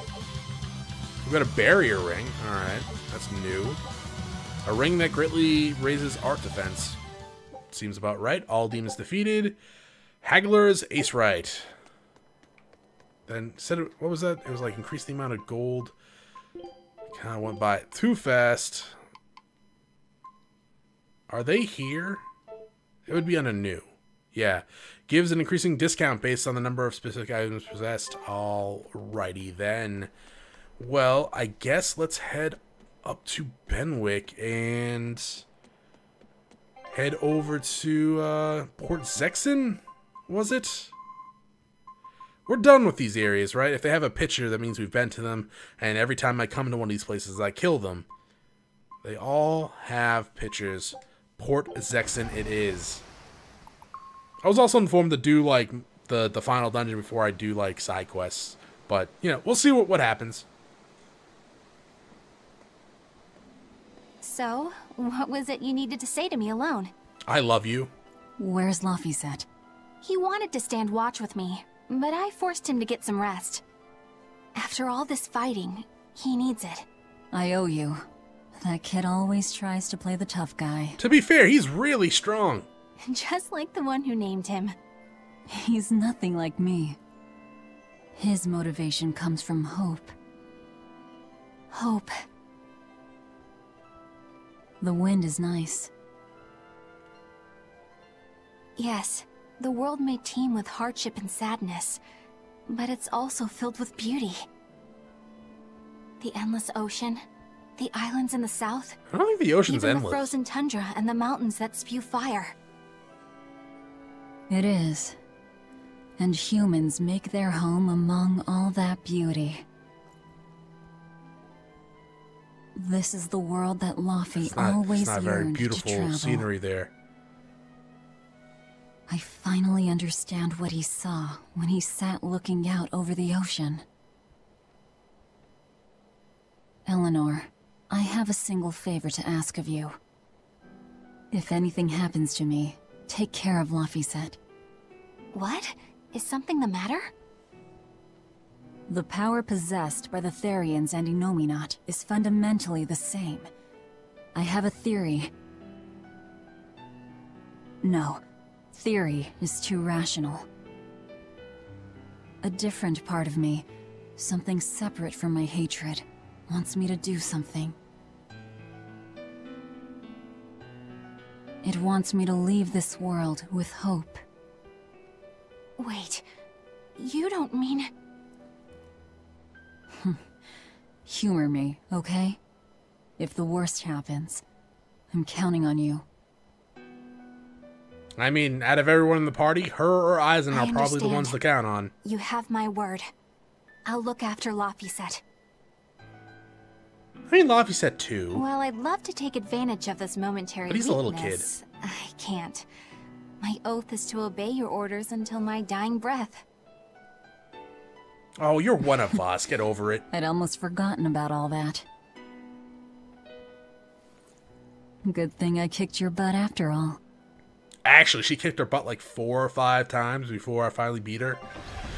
We've got a barrier ring. Alright, that's new. A ring that greatly raises art defense. Seems about right. All demons defeated. Haggler's Ace Right. Then said what was that? It was like increase the amount of gold. Kind of went by it too fast. Are they here? It would be on a new. Yeah. Gives an increasing discount based on the number of specific items possessed. Alrighty then. Well, I guess let's head up to Benwick and head over to uh, Port Zexon, was it? We're done with these areas, right? If they have a picture, that means we've been to them, and every time I come to one of these places, I kill them. They all have pictures. Port Zexon it is. I was also informed to do, like, the, the final dungeon before I do, like, side quests. But, you know, we'll see what, what happens. So, what was it you needed to say to me alone? I love you. Where's Laphicet? He wanted to stand watch with me, but I forced him to get some rest. After all this fighting, he needs it. I owe you. That kid always tries to play the tough guy. To be fair, he's really strong. Just like the one who named him. He's nothing like me. His motivation comes from hope. Hope. The wind is nice. Yes, the world may teem with hardship and sadness, but it's also filled with beauty. The endless ocean, the islands in the south, I don't think the ocean's even the frozen tundra and the mountains that spew fire. It is. And humans make their home among all that beauty. This is the world that Laffy It's not, always it's not very yearned to beautiful scenery there. I finally understand what he saw when he sat looking out over the ocean. Eleanor, I have a single favor to ask of you. If anything happens to me, take care of Laphicet. What? Is something the matter? The power possessed by the Therions and Innominat is fundamentally the same. I have a theory. No, theory is too rational. A different part of me, something separate from my hatred, wants me to do something. It wants me to leave this world with hope. Wait, you don't mean... Humor me, okay? If the worst happens, I'm counting on you. I mean, out of everyone in the party, her or Eisen are probably the ones to count on. You have my word. I'll look after Laphicet. I mean, Laphicet two. Well, I'd love to take advantage of this momentary But he's a little kid. I can't. My oath is to obey your orders until my dying breath. Oh, you're one of us. Get over it. I'd almost forgotten about all that. Good thing I kicked your butt after all. Actually, she kicked her butt like four or five times before I finally beat her.